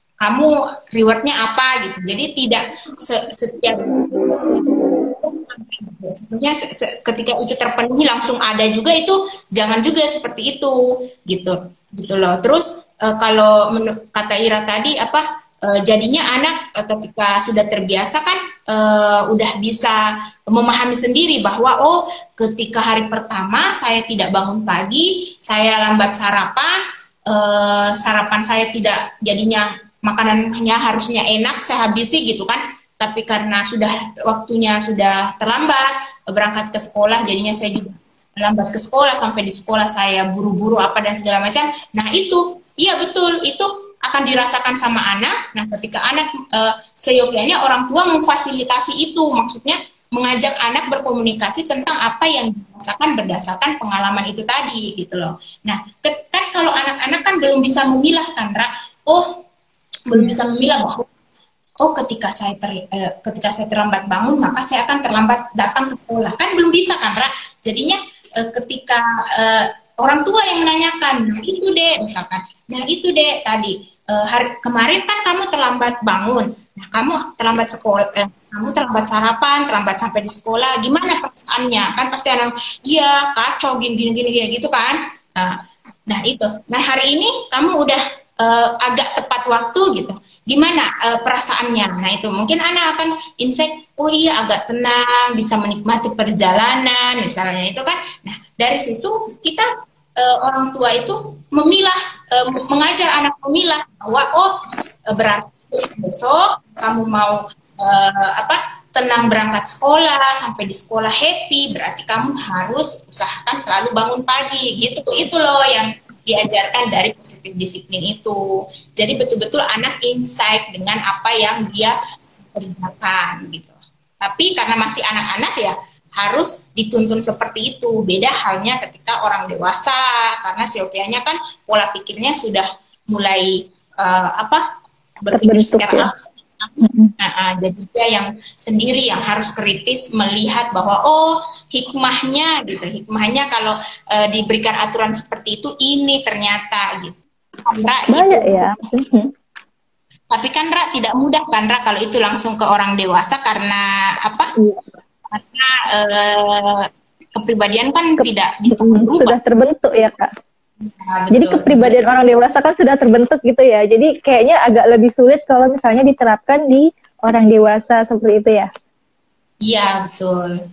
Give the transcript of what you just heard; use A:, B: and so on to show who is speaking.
A: kamu rewardnya apa gitu. Jadi tidak se setiap ketika itu terpenuhi langsung ada juga itu jangan juga seperti itu gitu gitu loh. Terus uh, kalau kata Ira tadi apa uh, jadinya anak uh, ketika sudah terbiasa kan uh, udah bisa memahami sendiri bahwa oh ketika hari pertama saya tidak bangun pagi, saya lambat sarapan, uh, sarapan saya tidak jadinya makanannya harusnya enak saya habisi gitu kan. Tapi karena sudah waktunya sudah terlambat berangkat ke sekolah jadinya saya juga lambat ke sekolah sampai di sekolah saya buru-buru apa dan segala macam. Nah itu iya betul itu akan dirasakan sama anak. Nah ketika anak e, seyogianya orang tua memfasilitasi itu maksudnya mengajak anak berkomunikasi tentang apa yang dirasakan berdasarkan pengalaman itu tadi gitu loh. Nah kan kalau anak-anak kan belum bisa memilah kan Ra? Oh belum bisa memilah bahwa oh ketika saya ter, eh, ketika saya terlambat bangun maka saya akan terlambat datang ke sekolah. Kan belum bisa kan Ra? Jadinya eh, ketika eh, orang tua yang menanyakan nah itu deh misalkan. Nah itu deh tadi. Eh, hari kemarin kan kamu terlambat bangun. Nah kamu terlambat sekolah eh, kamu terlambat sarapan terlambat sampai di sekolah gimana perasaannya kan pasti anak iya kacau gini gini gini, gini gitu kan nah, nah itu nah hari ini kamu udah uh, agak tepat waktu gitu. Gimana uh, perasaannya? Nah itu mungkin anak akan insight, oh iya agak tenang, bisa menikmati perjalanan, misalnya itu kan. Nah dari situ kita uh, orang tua itu memilah, uh, mengajar anak memilah bahwa oh berarti besok kamu mau uh, apa tenang berangkat sekolah sampai di sekolah happy berarti kamu harus usahakan selalu bangun pagi gitu itu loh yang diajarkan dari positif disiplin itu. Jadi betul-betul anak insight dengan apa yang dia kerjakan gitu. Tapi karena masih anak-anak ya harus dituntun seperti itu. Beda halnya ketika orang dewasa karena siopianya kan pola pikirnya sudah mulai uh, apa berpikir secara ya. Nah, jadi dia yang sendiri yang harus kritis melihat bahwa oh hikmahnya gitu, hikmahnya kalau e, diberikan aturan seperti itu ini ternyata gitu.
B: Ra, Banyak gitu. ya.
A: Tapi kan Ra tidak mudah kan Ra kalau itu langsung ke orang dewasa karena apa? Iya. Karena e, kepribadian kan Ke, tidak bisa berubah.
B: Sudah terbentuk ya kak. Nah, Jadi kepribadian orang dewasa kan sudah terbentuk gitu ya. Jadi kayaknya agak lebih sulit kalau misalnya diterapkan di orang dewasa seperti itu ya.
A: Iya betul.